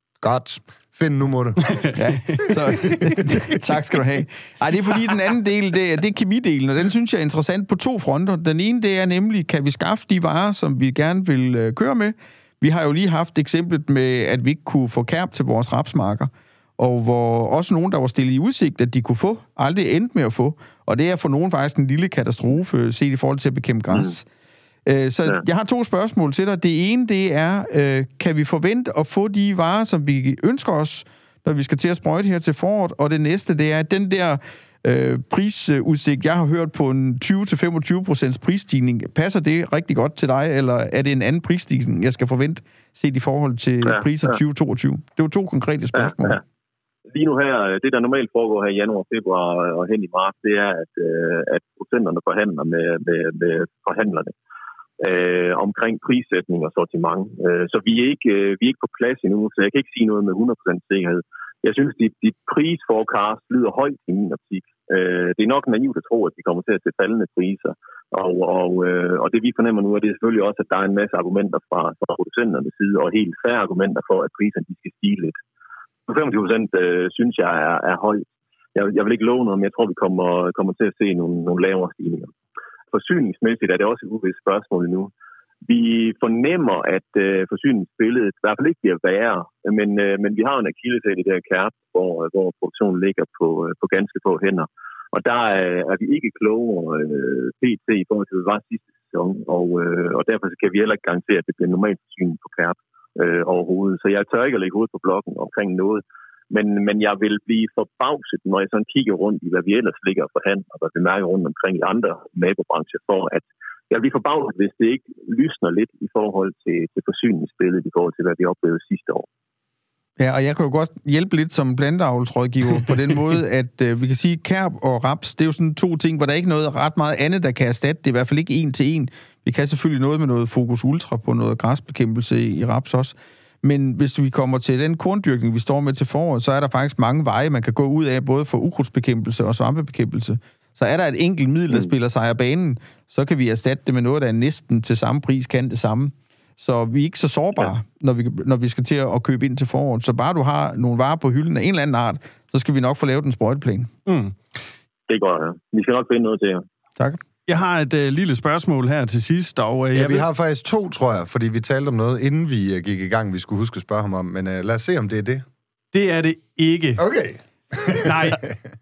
Godt. Find nu må du. ja, så, tak skal du have. Ej, det er fordi den anden del, det, er, det er kemidelen, og den synes jeg er interessant på to fronter. Den ene, det er nemlig, kan vi skaffe de varer, som vi gerne vil øh, køre med, vi har jo lige haft eksemplet med, at vi ikke kunne få kærp til vores rapsmarker, og hvor også nogen, der var stillet i udsigt, at de kunne få, aldrig endte med at få. Og det er for nogen faktisk en lille katastrofe, set i forhold til at bekæmpe græs. Mm. Øh, så ja. jeg har to spørgsmål til dig. Det ene, det er, øh, kan vi forvente at få de varer, som vi ønsker os, når vi skal til at sprøjte her til foråret? Og det næste, det er, at den der øh, prisudsigt, jeg har hørt på en 20-25% prisstigning. Passer det rigtig godt til dig, eller er det en anden prisstigning, jeg skal forvente, set i forhold til ja, priser ja. 2022? Det var to konkrete spørgsmål. Ja, ja. Lige nu her, det der normalt foregår her i januar, februar og hen i marts, det er, at, øh, at procenterne forhandler med, med, med forhandlerne øh, omkring prissætning og sortiment. Øh, så vi er, ikke, øh, vi er ikke på plads endnu, så jeg kan ikke sige noget med 100% sikkerhed. Jeg synes, dit, dit prisforecast lyder højt i min optik. Øh, det er nok naivt at tro, at vi kommer til at se faldende priser. Og, og, øh, og det vi fornemmer nu, er det selvfølgelig også, at der er en masse argumenter fra, fra producenternes side, og helt færre argumenter for, at priserne de skal stige lidt. 25 procent øh, synes jeg er, er højt. Jeg, jeg vil ikke love noget, men jeg tror, vi kommer, kommer til at se nogle, nogle lavere stigninger. Forsyningsmæssigt er det også et uvist spørgsmål nu. Vi fornemmer, at øh, forsyningsbilledet i hvert fald ikke bliver værre, men, øh, men vi har en akilleshæl i det her kærp, hvor, øh, hvor produktionen ligger på, øh, på ganske få hænder. Og der er, er vi ikke klogere øh, pt. i forhold til, hvad var sidste sæson, og, øh, og derfor så kan vi heller ikke garantere, at det bliver normalt forsyning på kærp øh, overhovedet. Så jeg tør ikke at lægge hovedet på blokken omkring noget. Men, men jeg vil blive forbavset, når jeg sådan kigger rundt i, hvad vi ellers ligger for hand, og hvad vi mærker rundt omkring i andre nabobrancher, for at jeg vil blive forbavset, hvis det ikke lysner lidt i forhold til, til forsyningsbilledet, i forhold til, hvad vi oplevede sidste år. Ja, og jeg kan jo godt hjælpe lidt som planteavlsrådgiver på den måde, at øh, vi kan sige, at kærp og raps, det er jo sådan to ting, hvor der er ikke noget ret meget andet, der kan erstatte det. I hvert fald ikke en til en. Vi kan selvfølgelig noget med noget fokus ultra på noget græsbekæmpelse i raps også. Men hvis vi kommer til den korndyrkning, vi står med til foråret, så er der faktisk mange veje, man kan gå ud af, både for ukrudtsbekæmpelse og svampebekæmpelse. Så er der et enkelt middel, der mm. spiller sig af banen, så kan vi erstatte det med noget, der er næsten til samme pris, kan det samme. Så vi er ikke så sårbare, ja. når, vi, når vi skal til at købe ind til foråret. Så bare du har nogle varer på hylden af en eller anden art, så skal vi nok få lavet en sprøjteplan. Mm. Det går, ja. Vi skal nok finde noget til jer. Tak. Jeg har et øh, lille spørgsmål her til sidst. Og, øh, ja, jeg vi ved... har faktisk to, tror jeg, fordi vi talte om noget, inden vi øh, gik i gang, vi skulle huske at spørge ham om. Men øh, lad os se, om det er det. Det er det ikke. Okay. Nej.